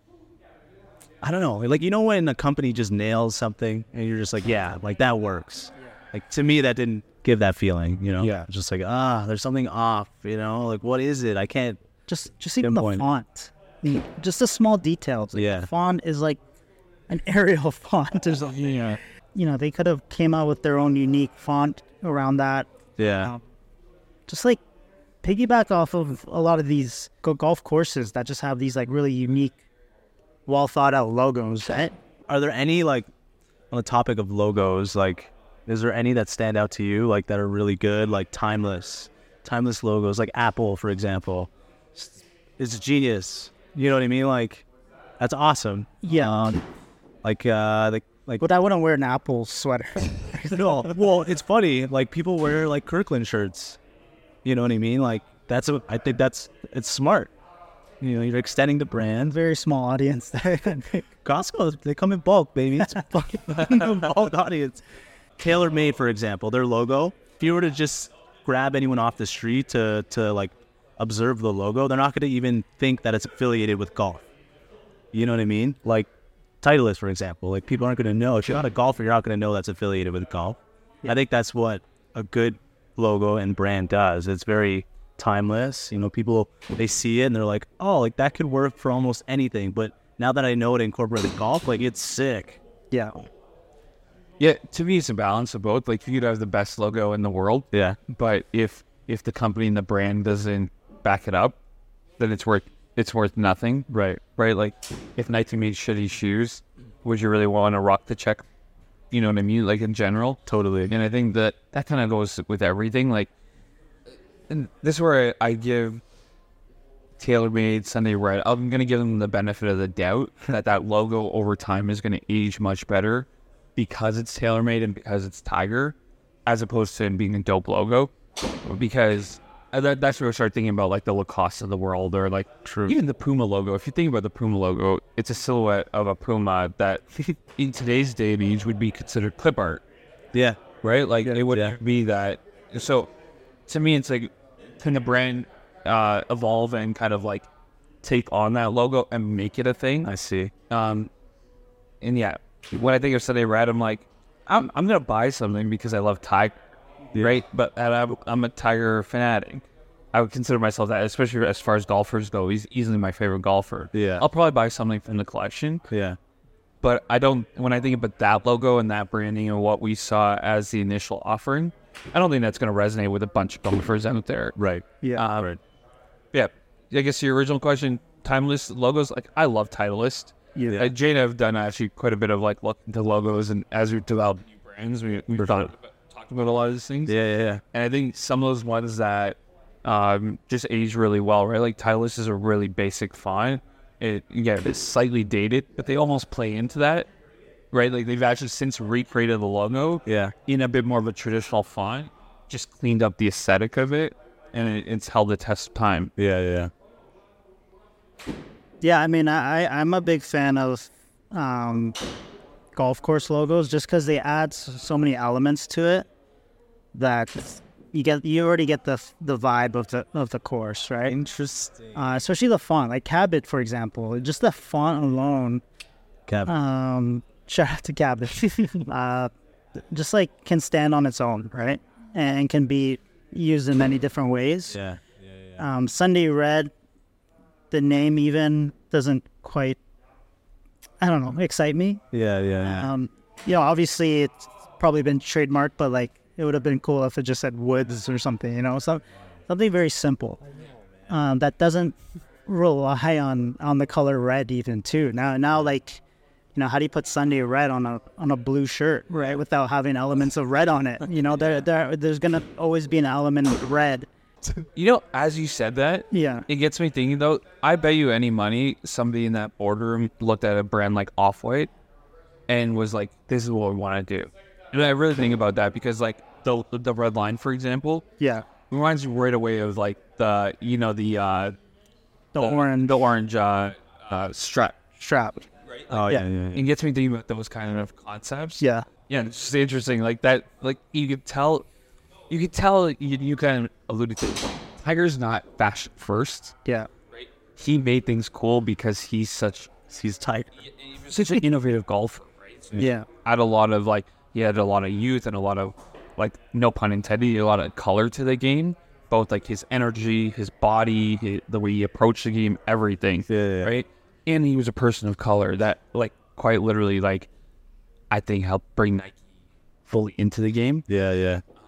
I don't know. Like you know when a company just nails something and you're just like yeah, like that works. Like to me, that didn't give that feeling. You know, Yeah. just like ah, there's something off. You know, like what is it? I can't. Just just even Good the point. font, The- just the small details. Like, Yeah. the font is like an Arial font or something. Yeah. You know, they could have came out with their own unique font around that. Yeah. Um, just like piggyback off of a lot of these go- golf courses that just have these like really unique, well thought out logos. That are there any like on the topic of logos like is there any that stand out to you like that are really good like timeless timeless logos like apple for example S- it's genius you know what i mean like that's awesome Yeah. Um, like uh like like but I wouldn't wear an Apple sweater. no well it's funny like people wear like kirkland shirts you know what i mean like that's a, i think that's it's smart you know you're extending the brand Very small audience there. Costco, they come in bulk, baby. It's fucking bulk audience. TaylorMade, for example, their logo. If you were to just grab anyone off the street to to like observe the logo, they're not going to even think that it's affiliated with golf. You know what I mean? Like Titleist, for example, like people aren't going to know. If you're not a golfer, you're not going to know that's affiliated with golf. I think that's what a good logo and brand does. It's very timeless. You know, people they see it and they're like, oh, like that could work for almost anything. But now that I know it incorporated golf, like it's sick. yeah. Yeah. To me, it's a balance of both. Like you could have the best logo in the world, Yeah. but if if the company and the brand doesn't back it up, then it's worth it's worth nothing. Right. right? Like if Nike made shitty shoes, would you really want to rock the check? You know what I mean? Like in general, Totally. And I think that that kind of goes with everything. Like, and this is where I, I give TaylorMade Sunday Red. I'm gonna give them the benefit of the doubt that that logo over time is gonna age much better because it's TaylorMade and because it's Tiger, as opposed to it being a dope logo. Because uh, that, that's where I start thinking about like the Lacoste of the world or like True. even the Puma logo. If you think about the Puma logo, it's a silhouette of a Puma that in today's day and age would be considered clip art Yeah. right? Like it would Yeah. not be that. So to me, it's like can the brand uh, evolve and kind of like take on that logo and make it a thing? I see. Um, and yeah, when I think of Sunday Red, I'm like, I'm, I'm gonna buy something because I love Tiger, right? But and I'm, I'm a Tiger fanatic. I would consider myself that, especially as far as golfers go. He's easily my favorite golfer. Yeah. I'll probably buy something from the collection Yeah. but I don't. When I think about that logo and that branding and what we saw as the initial offering, I don't think that's going to resonate with a bunch of golfers out there. Right. Yeah. Um, Yeah. I guess your original question, timeless logos. Like I love Titleist. Yeah. Uh, Jane, I've done actually quite a bit of like look into logos, and as we develop new brands, we we For talked sure. about, talked about a lot of these things. Yeah. Yeah. yeah. And I think some of those ones that um, just age really well, right? Like Titleist is a really basic font. It yeah, it's slightly dated, but they almost play into that, right? Like they've actually since recreated the logo, Yeah. in a bit more of a traditional font, just cleaned up the aesthetic of it, and it, it's held the test of time. Yeah. Yeah. Yeah, I mean, I I- I'm a big fan of um, golf course logos just because they add s- so many elements to it that you get you already get the f- the vibe of the of the course, right? Interesting. Uh, especially the font, like Cabot, for example. Just the font alone. Cap. Um, shout out to Cabot. uh, just like can stand on its own, right? And can be used in many different ways yeah. um, Sunday Red, the name even doesn't quite, I don't know, excite me. Yeah. Yeah. Yeah. Um, you know, obviously it's probably been trademarked, but like it would have been cool if it just said Woods or something, you know, some, something very simple um, that doesn't rely on on the color red even too. Now, now like. You know, how do you put Sunday red on a on a blue shirt, right? Without having elements of red on it. You know, there, there there's gonna always be an element of red. You know, as you said that, Yeah. it gets me thinking though. I bet you any money somebody in that boardroom looked at a brand like Off White and was like, "This is what we want to do." And I really think about that because like the the red line, for example, Yeah. reminds me right away of like the you know the uh, The orange the orange uh, uh, strap, strap. Oh Yeah. yeah, yeah, yeah. and gets me thinking about those kind of concepts. Yeah. yeah, it's just interesting. Like that, like you could tell, you could tell you, you kind of alluded to. it. Tiger's not fashion first. Yeah. He made things cool because he's such He's tight. such an innovative golfer. Right? So Yeah. had a lot of like he had a lot of youth and a lot of like no pun intended a lot of color to the game both like his energy his body hi the way he approached the game everything Yeah, yeah. right and he was a person of color that like quite literally like i think helped bring nike fully into the game Yeah, yeah.